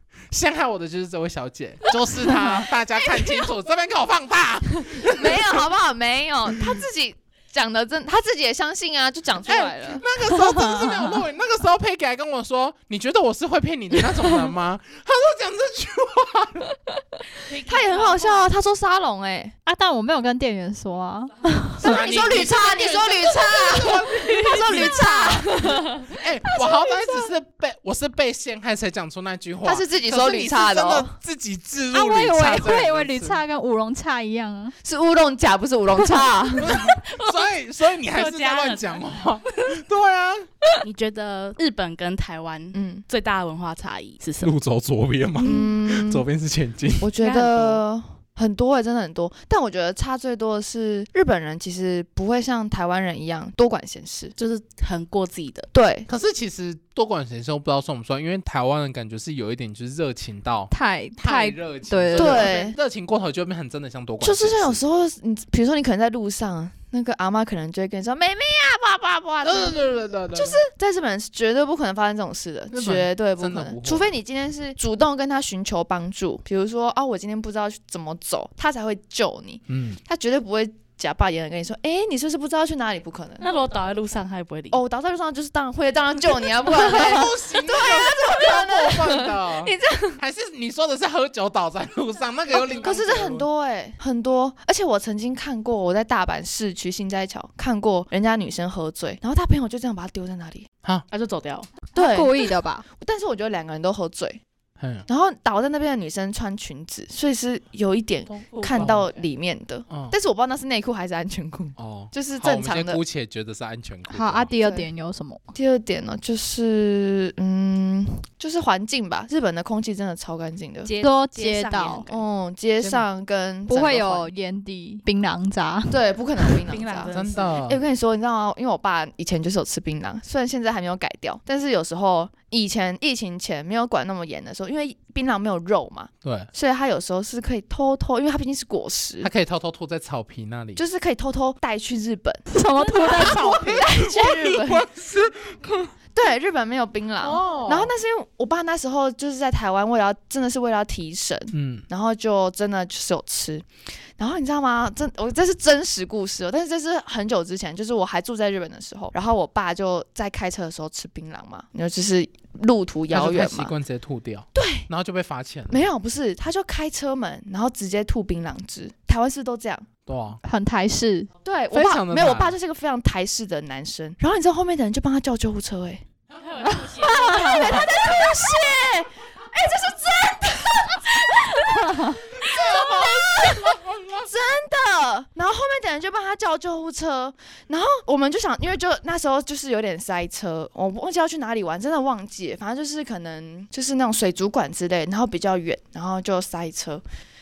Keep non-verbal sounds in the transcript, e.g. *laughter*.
陷害我的就是这位小姐，就是她，大家看清楚，这边给我放大。哦没有，好不好？没有，他自己讲的真，他自己也相信啊，就 *laughs* 讲出来了。哎那个时候真的是没有录 *laughs* 影。那个时候 Peggy 还跟我说：“你觉得我是会骗你的那种人吗？” *laughs* 他说讲这句他也很好笑啊，他说沙龙哎、啊，但我没有跟店员说啊。话， *laughs* 你说绿茶，你说绿茶，他说绿茶，哎，我好歹只是被我是被陷害才讲出那句话。他是自己说绿茶可是你是的、真哦，的自己自入啊，我以绿茶为这我以两为个吕字叉跟乌龙叉一样啊。是乌龙茶，不是乌龙茶。 *laughs* 所以所以你还是在乱讲话。对啊，你觉得日本跟台湾 *laughs* 嗯嗯最大的文化差异是什么？路走左边嘛，嗯，边是前进。我觉得很多诶、欸真的很多。但我觉得差最多的是日本人其实不会像台湾人一样多管闲事，就是很过自己的。对，可是其实多管闲事，我不知道算不算，因为台湾人感觉是有一点就是热情到太太太热情，对所以对热情过头就会变成真的像多管就闲事，是像有时候你比如说你可能在路上，那个阿妈可能就会跟你说“妹妹啊，哇哇哇”，对对对对对，就是在日本人是绝对不可能发生这种事的，本绝对不可真的能不，会除非你今天是主动跟他寻求帮助，比如说啊，我今天不知道怎么走，他才会救你，嗯，他绝对不会假扮演的跟你说，哎、你是不是不知道去哪里？不可能。那如果倒在路上，他也不会理。哦，，我倒在路上就是当然会当然救你啊，啊不可能， *laughs* 不行，对啊，不可能。过分的，你这还是你说的是喝酒倒在路上那个有领，可是这很。多哎、很多，而且我曾经看过，我在大阪市区新斋桥看过人家女生喝醉，然后她朋友就这样把她丢在那里。他就走掉了。对，故意的吧？但是我觉得两个人都喝醉，嗯然后倒在那边的女生穿裙子，所以是有一点看到里面的，嗯但是我不知道那是内裤还是安全裤，哦，就是好，我正们常先的。姑且觉得是安全裤。 *laughs* 好啊，第二点有什么？第二点呢，就是嗯，就是环境吧，日本的空气真的超干净的，街说街街道上也很嗯，街上跟不会整个有环，烟蒂、槟榔渣。对，不可能有槟槟榔榔渣。真真的哎、，我跟你说，你知道吗？因为我爸以前就是有吃槟榔，虽然现在还没有改掉，但是有时候以前疫情前没有管那么严的时候，因为槟榔没有肉嘛，对，所以他有时候是可以偷偷，因为它毕竟是果实他，可以偷偷吐在草皮那里。就是可以偷偷带去日本， *laughs* 什么吐在草 *laughs* 皮？去日本 *laughs* 对，日本没有槟榔。哦然后那是因为我爸那时候就是在台湾，为了要真的是为了要提神，嗯，然后就真的就是有吃。然后你知道吗？真我这是真实故事、哦，但是这是很久之前，就是我还住在日本的时候，然后我爸就在开车的时候吃槟榔嘛，然后就是路途他遥就太远习嘛。惯直接吐掉，对，然后就被罚钱了。没有，不是，他就开车门，然后直接吐槟榔汁。台湾是不是都这样？对啊，很台式，对我非爸常地没有，我台爸就是一个非常台式的男生。然后你知道后面的人就帮他叫救护车、欸，哎，吐血，哎、这是真的，真的。然后后面的人就帮他叫救护车，然后我们就想，因为就那时候就是有点塞车，我忘记要去哪里玩，真的忘记了，反正就是可能就是那种水族馆之类，然后比较远，然后就塞车。